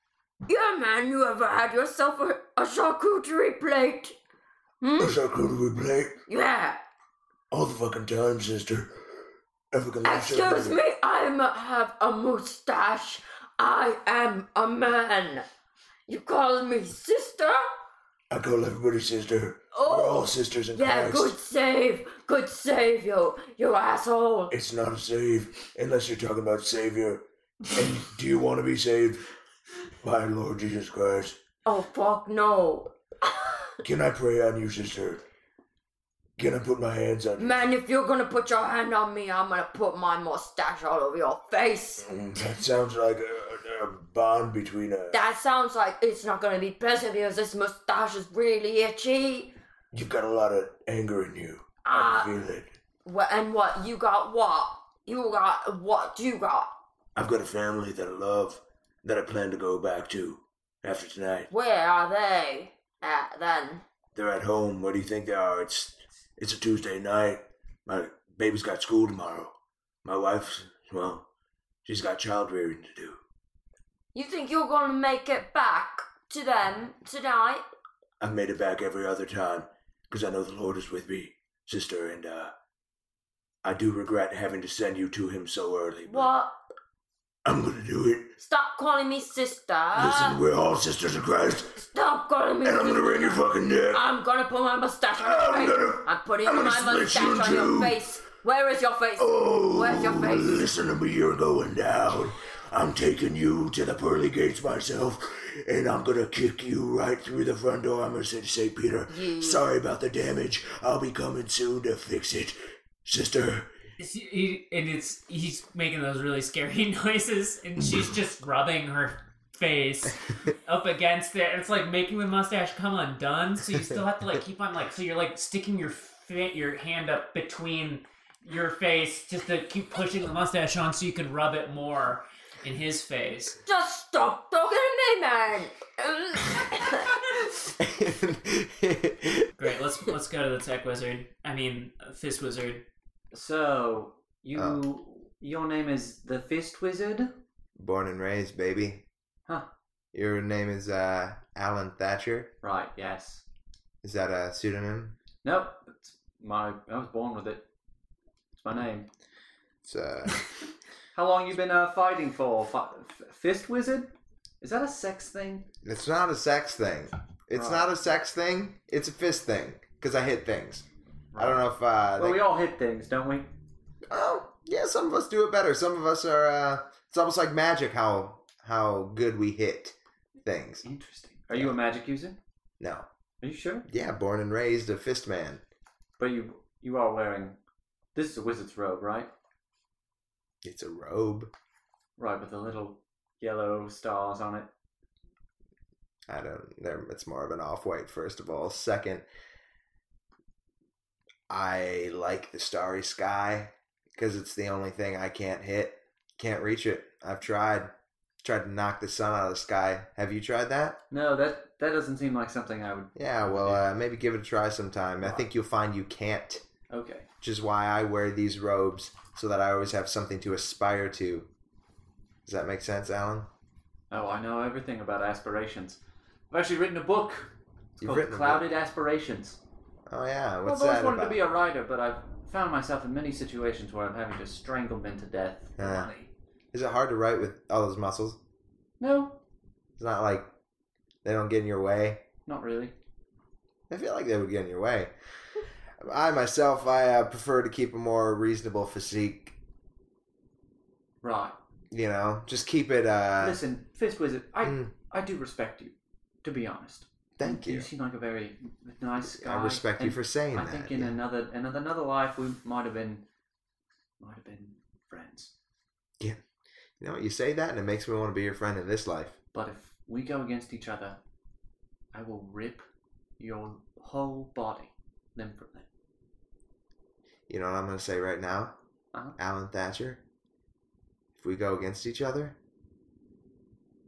Yeah, man, you ever had yourself a, a charcuterie plate? Hmm? charcuterie plate Yeah. all the fucking time, sister. African Excuse me, I m- have a mustache. I am a man. You call me sister? I call everybody sister. Oh, sisters in yeah, good save. Good save, you, you asshole. It's not a save unless you're talking about savior. And do you want to be saved by our Lord Jesus Christ? Oh, fuck no. Can I pray on you, sister? Can I put my hands on you? Man, if you're gonna put your hand on me, I'm gonna put my mustache all over your face. Mm, That sounds like a, a bond between a. That sounds like it's not gonna be pleasant because this mustache is really itchy. You've got a lot of anger in you. I Ah, can feel it. wh- and what? You got what? You got what? You got I've got a family that I love that I plan to go back to after tonight. Where are they at then? They're at home. Where do you think they are? It's it's a Tuesday night. My baby's got school tomorrow. My wife's well, she's got child rearing to do. You think you're gonna make it back to them tonight? I've made it back every other time because I know the Lord is with me, sister, and uh, I do regret having to send you to Him so early. But What? I'm gonna do it. Stop calling me sister. Listen, we're all sisters of Christ, Stop calling me and I'm gonna sister. wring your fucking neck. I'm gonna put my mustache on your I'm face. gonna- I'm putting I'm gonna my split mustache you in on your two. face. Where is your face? Oh, Where's your face? listen to me, you're going down. I'm taking you to the pearly gates myself, and I'm gonna kick you right through the front door. I'm gonna say to St. Peter, You- sorry about the damage. I'll be coming soon to fix it. Sister, It's- he- and it's he's making those really scary noises, and she's just rubbing her face up against it. And it's like making the mustache come undone, so you still have to like keep on like so you're like sticking your fa- your hand up between your face just to keep pushing the mustache on so you can rub it more in his face. Just stop talking to me, man. Great, let's let's go to the tech wizard. I mean, uh, fist wizard. Oh. So you, your name is the Fist Wizard. Born and raised, baby. Huh. Your name is uh, Alan Thatcher. Right. Yes. Is that a pseudonym? Nope. It's my. I was born with it. It's my name. It's uh, How long you been uh, fighting for? Fi- f- fist Wizard? Is that a sex thing? it's not a sex thing. It's Right. not a sex thing. It's a fist thing. Cause I hit things. I don't know if uh, Well, they- we all hit things, don't we? Oh, yeah, some of us do it better. Some of us are. Uh, it's almost like magic how how good we hit things. Interesting. Are you a magic user? No, Are you sure? yeah, born and raised a fist man. But you, you are wearing. This is a wizard's robe, right? It's a robe. Right, with the little yellow stars on it. I don't. There, it's more of an off white. First of all, second, I like the starry sky because it's the only thing I can't hit. Can't reach it. I've tried. Tried to knock the sun out of the sky. Have you tried that? No, that that doesn't seem like something I would. Yeah. Well, uh, maybe give it a try sometime. I think you'll find you can't. Okay. which is why I wear these robes so that I always have something to aspire to. Does that make sense, Alan? Oh, I know everything about aspirations. I've actually written a book. It's You've called written a book? Oh, Clouded Aspirations. Oh yeah, what's I've always that wanted about? to be a writer, but I've found myself in many situations where I'm having to strangle men to death. for Yeah. money. Is it hard to write with all those muscles? No, It's not like they don't get in your way. not really. I feel like they would get in your way. I myself, I uh, prefer to keep a more reasonable physique. Right. You know, just keep it. uh Listen, Fizzquizit, I mm, I do respect you, to be honest. Thank you. seem like a very nice guy. I respect you and for saying I that. think in yeah. another in another life we might have been might have been friends. you know, what, you say that, and it makes me want to be your friend in this life. But if we go against each other, I will rip your whole body limb from limb. You know what I'm going to say right now, Uh-huh. Alan Thatcher. If we go against each other,